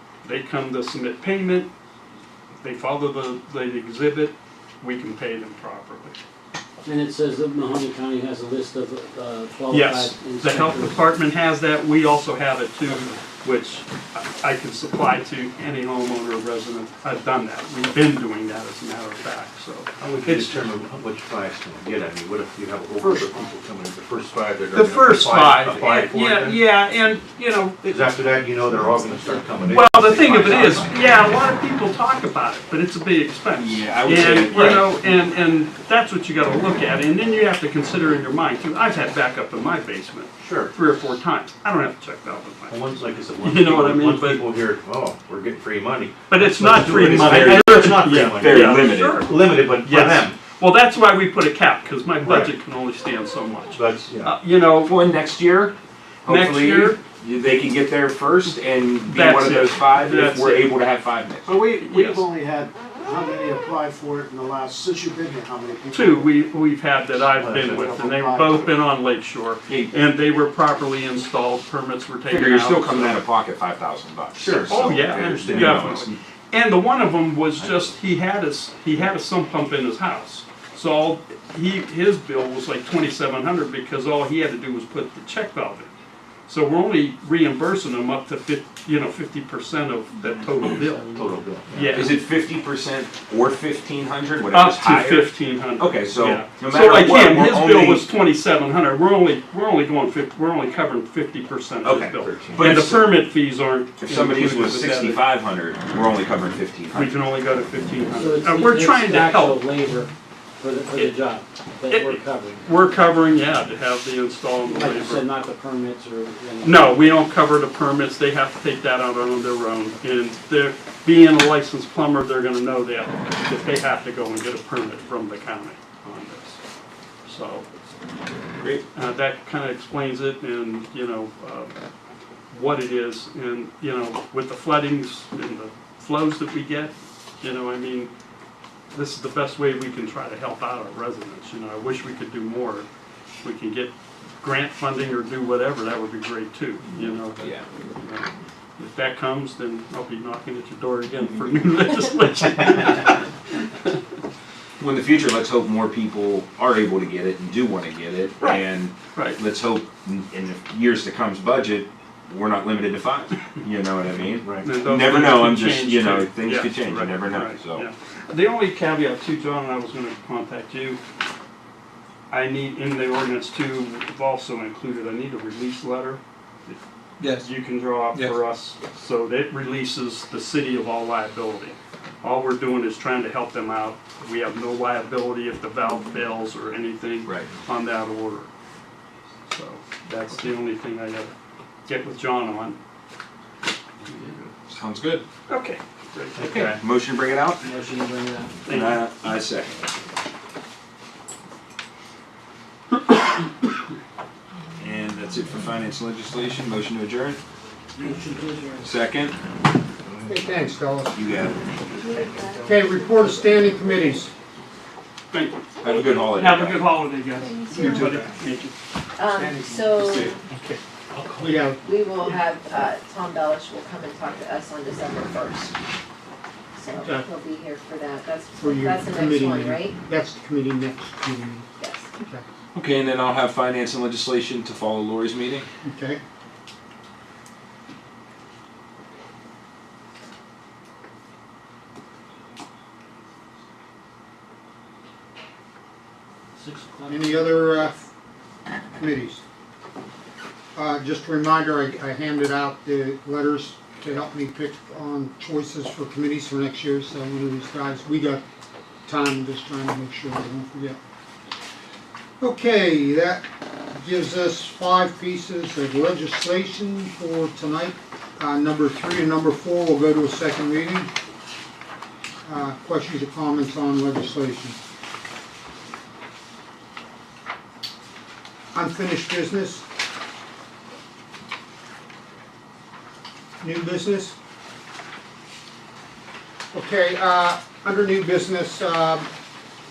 they come to submit payment, if they follow the, the exhibit, we can pay them properly. And it says that Mahoney County has a list of uh, qualified Yes, inspectors. the health department has that, we also have it too, which I- I can supply to any homeowner or resident. I've done that, we've been doing that as a matter of fact, so. How would you It's- determine how much five's gonna get? I mean, what if you have a whole group First- of people coming in, the first five that are The gonna first apply- five, Apply for yeah, it yeah, and, you know, it- Because after that, you know they're all gonna start coming in. well, the thing of it Five is, thousand. yeah, a lot of people talk about it, but it's a big expense. Yeah, I would say- And, you know, and, and that's what you gotta look at, and then you have to consider in your mind, too, I've had backup in my basement Sure. three or four times, I don't have to check valve in Well, mine. Once, like I said, once You know what I people, mean, once but- people hear, oh, we're getting free money. But it's not free It's money. very- It's not free Yeah, money. very yeah, limited. sure. Limited, but for Yes. them. Well, that's why we put a cap, because my Right. budget can only stand so much. So that's, yeah. Uh, You know, Well, and next year, Next hopefully, year? you- they can get there first and be That's one of it. those five That's if we're it. Oh, able to have five next. But we, Yes. we've only had, how many apply for it in the last, since you've been here, how many people? two we, we've had that I've been with, and they've both been on Lake Shore. year. And they were properly installed, permits were taken Figure out. you're still coming out of pocket five thousand bucks. Sure. Oh, yeah, I understand. yeah. You know, it's- And the one of them was just, he had his, he had a sump pump in his house. So all, he, his bill was like twenty-seven hundred because all he had to do was put the check valve in. So we're only reimbursing him up to fif, you know, fifty percent of that total bill. Total bill. Yeah, Is it fifty percent or fifteen hundred, whatever's up to higher? fifteen hundred. Okay, so no matter So what, again, we're his bill only- was twenty-seven hundred. We're only, we're only going fif, we're only covering fifty percent of his Okay, bill. but And the if- permit fees aren't If somebody's included was with that. sixty-five hundred, we're only covering fifteen We hundred. can only go to fifteen So hundred. it's- Uh, we're it's trying to actual help. labor for the, for the It- job it- that we're covering. We're covering, yeah, to have the install and the Like you said, labor. not the permits or. anything. No, we don't cover the permits, they have to take that out on their own. And they're, being a licensed plumber, they're gonna know that, that they have to go and get a permit from the county on this. So, Great. uh, that kinda explains it and, you know, uh, what it is. And, you know, with the floodings and the flows that we get, you know, I mean, this is the best way we can try to help out our residents, you know, I wish we could do more. If we can get grant funding or do whatever, that would be great too, you know. but, Yeah. you know, If that comes, then I'll be knocking at your door again for new legislation. Well, in the future, let's hope more people are able to get it and do wanna get it. Right. And Right, let's hope in in the years to come's budget, we're not limited to five, you know what I mean? Right. And You those never things know, could I'm just, change, you know, too. things Yeah, could change, you right, never know, right, so. yeah. The only caveat too, John, and I was gonna contact you, I need, in the ordinance too, we've also included, I need a release letter that Yes, you can draw up for us, so that releases the city of all liability. All we're doing is trying to help them out, we have no liability if the valve fails or anything Right. on that order. So, that's the only thing I gotta get with John on. Sounds good. Okay, great. Okay, motion to bring it out? Motion to bring it out. Thank you. I, I second. And that's it for finance and legislation, motion to adjourn, Motion to adjourn. second, Hey, thanks, fellas. you got it, Okay, report of standing committees. Thank you. have a good holiday. Have a good holiday, guys. You too. Thank you. Um, so We have we will have, uh, Tom Bellish will come and talk to us on December first. So Okay. he'll be here for that. That's, For your that's the next committee one, meeting. right? That's the committee next meeting. Yes. Okay, and then I'll have finance and legislation to follow Lori's meeting. Okay. Six o'clock. Any other uh, committees? Uh, Just a reminder, I I handed out the letters to help me pick on choices for committees for next year, so one of these guys, we got time just trying to make sure we don't forget. Okay, that gives us five pieces of legislation for tonight. Uh, Number three and number four will go to a second reading. Uh, Questions or comments on legislation? Unfinished business? New business? Okay, uh, under new business, uh,